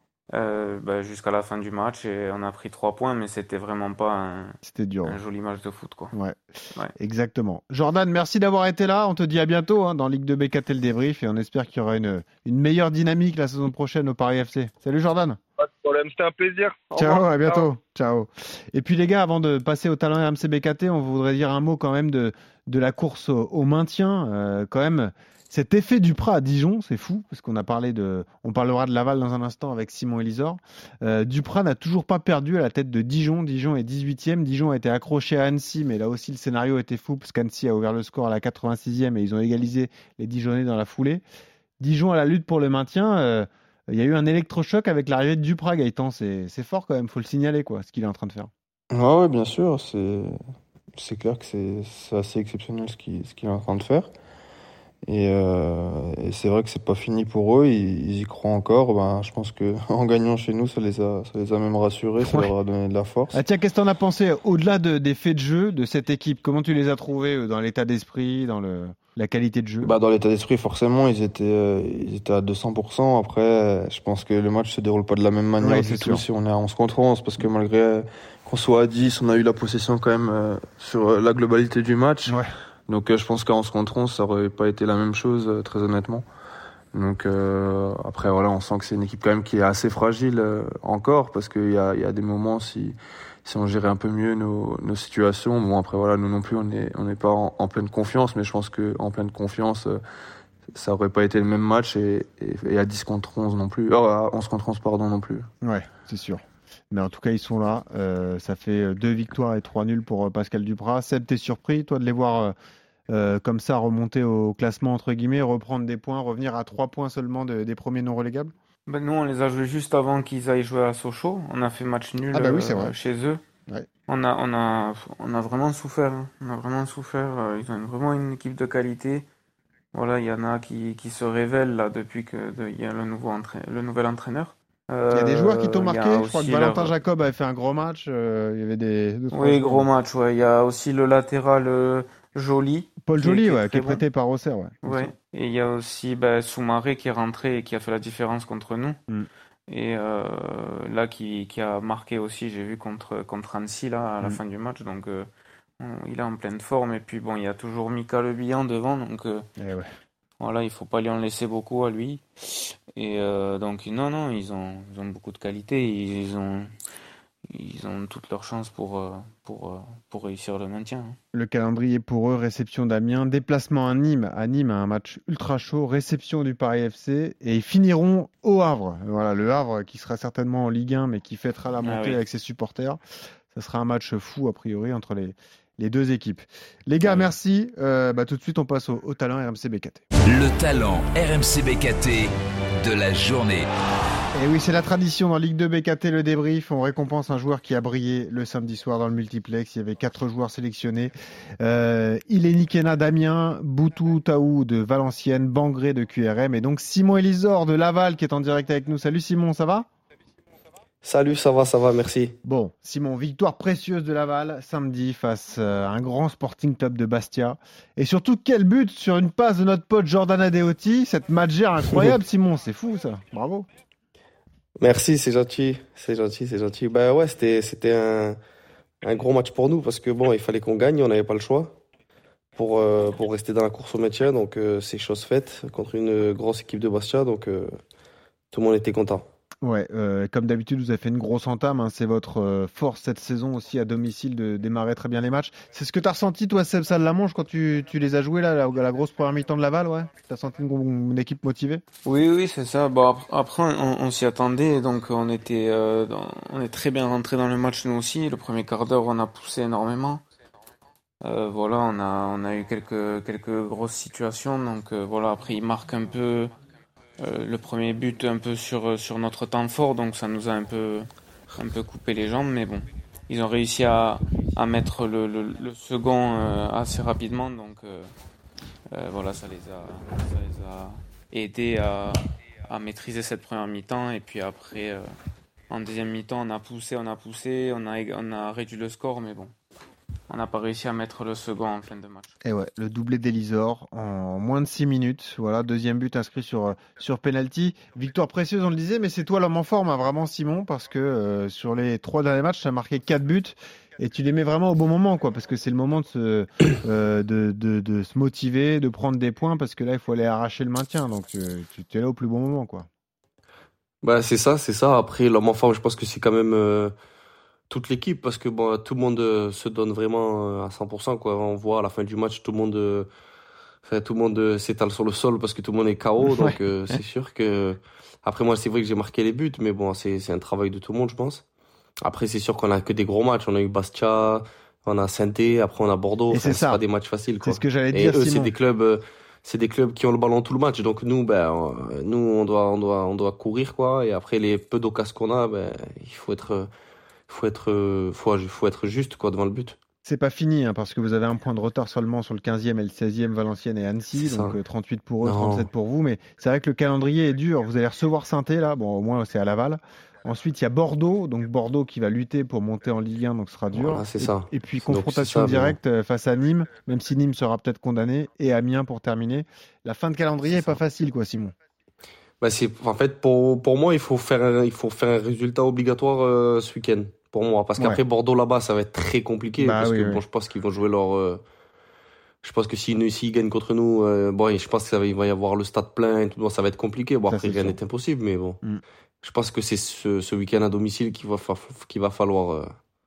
euh, bah, jusqu'à la fin du match et on a pris trois points, mais c'était vraiment pas un, c'était dur, un joli match de foot. Quoi. Ouais, ouais. exactement. Jordan, merci d'avoir été là. On te dit à bientôt hein, dans Ligue 2 BKT le débrief et on espère qu'il y aura une, une meilleure dynamique la saison prochaine au Paris FC. Salut Jordan. Pas de problème, c'était un plaisir. Au Ciao, revoir. à bientôt. Ciao. Ciao. Et puis les gars, avant de passer au talent RMC BKT, on voudrait dire un mot quand même de, de la course au, au maintien. Euh, quand même, cet effet du Duprat à Dijon, c'est fou, parce qu'on a parlé de, on parlera de Laval dans un instant avec Simon Elisor. Euh, Duprat n'a toujours pas perdu à la tête de Dijon. Dijon est 18e. Dijon a été accroché à Annecy, mais là aussi le scénario était fou, parce qu'Annecy a ouvert le score à la 86e et ils ont égalisé les Dijonnais dans la foulée. Dijon à la lutte pour le maintien. Euh, il y a eu un électrochoc avec l'arrivée de Duprat, Gaëtan. C'est fort quand même, faut le signaler, quoi, ce qu'il est en train de faire. Ouais, bien sûr. C'est clair que c'est assez exceptionnel ce qu'il est en train de faire. Et, euh, et c'est vrai que c'est pas fini pour eux, ils, ils y croient encore. Ben, je pense que en gagnant chez nous, ça les a, ça les a même rassurés, ça Ouais. leur a donné de la force. Ah, tiens, qu'est-ce que t'en as pensé au-delà de- des faits de jeu de cette équipe? Comment tu les as trouvés euh, dans l'état d'esprit, dans le, la qualité de jeu? Bah, dans l'état d'esprit, forcément, ils étaient, euh, ils étaient à 200%. Après, euh, je pense que le match se déroule pas de la même manière du c'est tout si on est à 11 contre 11, parce que malgré qu'on soit à 10, on a eu la possession quand même euh, sur la globalité du match. Ouais. Donc, euh, je pense 11 contre 11, ça aurait pas été la même chose, euh, très honnêtement. Donc, euh, après, voilà, on sent que c'est une équipe quand même qui est assez fragile encore, parce qu'il y a, des moments, si, si on gérait un peu mieux nos, situations, bon, après, voilà, nous non plus, on n'est pas en, pleine confiance, mais je pense que en pleine confiance, ça aurait pas été le même match et à 10 contre 11 non plus. Oh, à 11 contre 11, pardon, non plus. Ouais, c'est sûr. Mais en tout cas, ils sont là. Euh, ça fait euh, deux victoires et trois nuls pour euh, Pascal Duprat. Seb, t'es surpris, toi, de les voir euh, comme ça remonter au classement, entre guillemets, reprendre des points, revenir à trois points seulement de- des premiers non relégables? Ben, nous, on les a joués juste avant qu'ils aillent jouer à Sochaux. On a fait match nul Ah bah oui, euh, chez eux. Ouais. On a, on a, on a vraiment souffert. hein. On a vraiment souffert. Ils ont une- vraiment une équipe de qualité. Voilà, il y en a qui, qui se révèlent là depuis que il y a le nouveau entra- le nouvel entraîneur. Il y a des joueurs qui t'ont Euh, marqué. Je crois que Valentin Jacob avait fait un gros match. euh, il y avait des. deux, Oui, gros match. Ouais, il y a aussi le latéral euh, Joly. Paul est- Joly, qui est ouais, très qui est bon. prêté par Auxerre. Ouais. Ouais. Et il y a aussi ben, Soumaré qui est rentré et qui a fait la différence contre nous. Mm. Et euh, là, qui, qui a marqué aussi, j'ai vu contre, contre Annecy là, à la Mm. fin du match. Donc, euh, on- il est en pleine forme. Et puis, bon, il y a toujours Mika Le Bihan devant. Donc, euh, Eh ouais. Voilà, il faut pas lui en laisser beaucoup à lui. Et euh, donc, non, non, ils ont, ils ont beaucoup de qualité. Ils ont, ils ont toutes leurs chances pour, euh, pour, euh, pour réussir le maintien. hein. Le calendrier pour eux, réception d'Amiens, déplacement à Nîmes, à Nîmes, un match ultra chaud, réception du Paris FC, et ils finiront au Havre. Voilà, le Havre qui sera certainement en Ligue 1, mais qui fêtera la Ah montée oui. avec ses supporters. Ça sera un match fou, a priori, entre les, les deux équipes. Les gars, merci. Euh, bah, tout de suite, on passe au, au talent RMC BKT. Le talent RMC BKT de la journée. Et oui, c'est la tradition dans Ligue 2 BKT, le débrief. On récompense un joueur qui a brillé le samedi soir dans le multiplex. Il y avait quatre joueurs sélectionnés. Euh, Ileni Kena d'Amiens, Boutou Taou de Valenciennes, Bangré de QRM et donc Simon Elisor de Laval qui est en direct avec nous. Salut Simon, ça va? Salut, ça va, ça va, merci. Bon, Simon, victoire précieuse de Laval samedi face euh, à un grand Sporting Club de Bastia. Et surtout, quel but sur une passe de notre pote Jordan Adeoti. Cette matchère incroyable, Simon, c'est fou ça. Bravo. Merci, c'est gentil, c'est gentil, c'est gentil. Bah ouais, c'était, c'était un, un gros match pour nous parce que bon, il fallait qu'on gagne, on n'avait pas le choix pour, euh, pour rester dans la course au maintien. Donc euh, c'est chose faite contre une grosse équipe de Bastia, donc euh, tout le monde était content. Ouais, euh, comme d'habitude, vous avez fait une grosse entame. hein. C'est votre euh, force cette saison aussi à domicile de démarrer très bien les matchs. C'est ce que tu as ressenti, toi, Seb Salamanche, quand tu, tu les as joués là, la, la grosse première mi-temps de Laval, ouais? Tu as senti une, équipe motivée? Oui, oui, c'est ça. Bon, ap- après, on, s'y attendait, donc on était, euh, on est très bien rentré dans le match nous aussi. Le premier quart d'heure, on a poussé énormément. Voilà, on a, on a eu quelques, quelques grosses situations, donc voilà. Après, ils marquent un peu euh, le premier but un peu sur sur notre temps fort, donc ça nous a un peu, un peu coupé les jambes, mais bon, ils ont réussi à, à mettre le, le, second euh, assez rapidement, donc euh, euh, voilà, ça les a, ça les a aidés à, à maîtriser cette première mi-temps. Et puis après, euh, en deuxième mi-temps, on a poussé, on a poussé, on a, on a réduit le score, mais bon, on n'a pas réussi à mettre le second en fin de match. Et ouais, le doublé d'Elisor en moins de 6 minutes. Voilà, deuxième but inscrit sur, euh, sur penalty. Victoire précieuse, on le disait, mais c'est toi l'homme en forme, hein, vraiment, Simon, parce que euh, sur les trois derniers matchs, tu as marqué 4 buts. Et tu les mets vraiment au bon moment, quoi, parce que c'est le moment de se, euh, de, de, de se motiver, de prendre des points, parce que là, il faut aller arracher le maintien. Donc, tu, tu, tu es là au plus bon moment, quoi. Bah c'est ça, c'est ça. Après, l'homme en forme, je pense que c'est quand même euh, toute l'équipe parce que bon, tout le monde euh, se donne vraiment euh, à 100%, quoi. On voit à la fin du match, tout le monde, euh, enfin, tout le monde s'étale sur le sol parce que tout le monde est KO. Donc Ouais. euh, c'est sûr que. Après, moi, c'est vrai que j'ai marqué les buts, mais bon, c'est c'est un travail de tout le monde, je pense. Après, c'est sûr qu'on a que des gros matchs. On a eu Bastia, on a saint après on a Bordeaux. Et Enfin, c'est ça. pas des matchs faciles, quoi. C'est ce que j'allais Et dire, eux, c'est des clubs, c'est des clubs qui ont le ballon tout le match. Donc nous, ben, nous, on doit, on doit, on doit courir quoi. Et après les peu d'occasions qu'on a, ben, il faut être, faut être, euh, faut, faut être juste quoi devant le but. C'est pas fini, hein, parce que vous avez un point de retard seulement sur le 15e et le 16e Valenciennes et Annecy, donc euh, 38 pour eux, Non. 37 pour vous. Mais c'est vrai que le calendrier est dur. Vous allez recevoir saint là, bon, au moins c'est à Laval. Ensuite, il y a Bordeaux, donc Bordeaux qui va lutter pour monter en Ligue 1, donc ce sera dur. Voilà, c'est et, ça. et puis confrontation ça, directe euh, face à Nîmes, même si Nîmes sera peut-être condamné, et Amiens pour terminer. La fin de calendrier est pas facile, quoi, Simon. Bah, en fait, pour, pour moi, il faut faire un, il faut faire un résultat obligatoire euh, ce week-end. Pour moi. Parce qu'après, Ouais. Bordeaux là-bas, ça va être très compliqué. Bah parce oui, que oui. bon, je pense qu'ils vont jouer leur. euh, je pense que s'ils gagnent contre nous, euh, bon, je pense qu'il va y avoir le stade plein et tout. Bon, ça va être compliqué. Bon, Ça, après, rien n'est impossible, mais bon. Mm. Je pense que c'est ce, ce week-end à domicile qu'il va, qu'il va falloir. euh,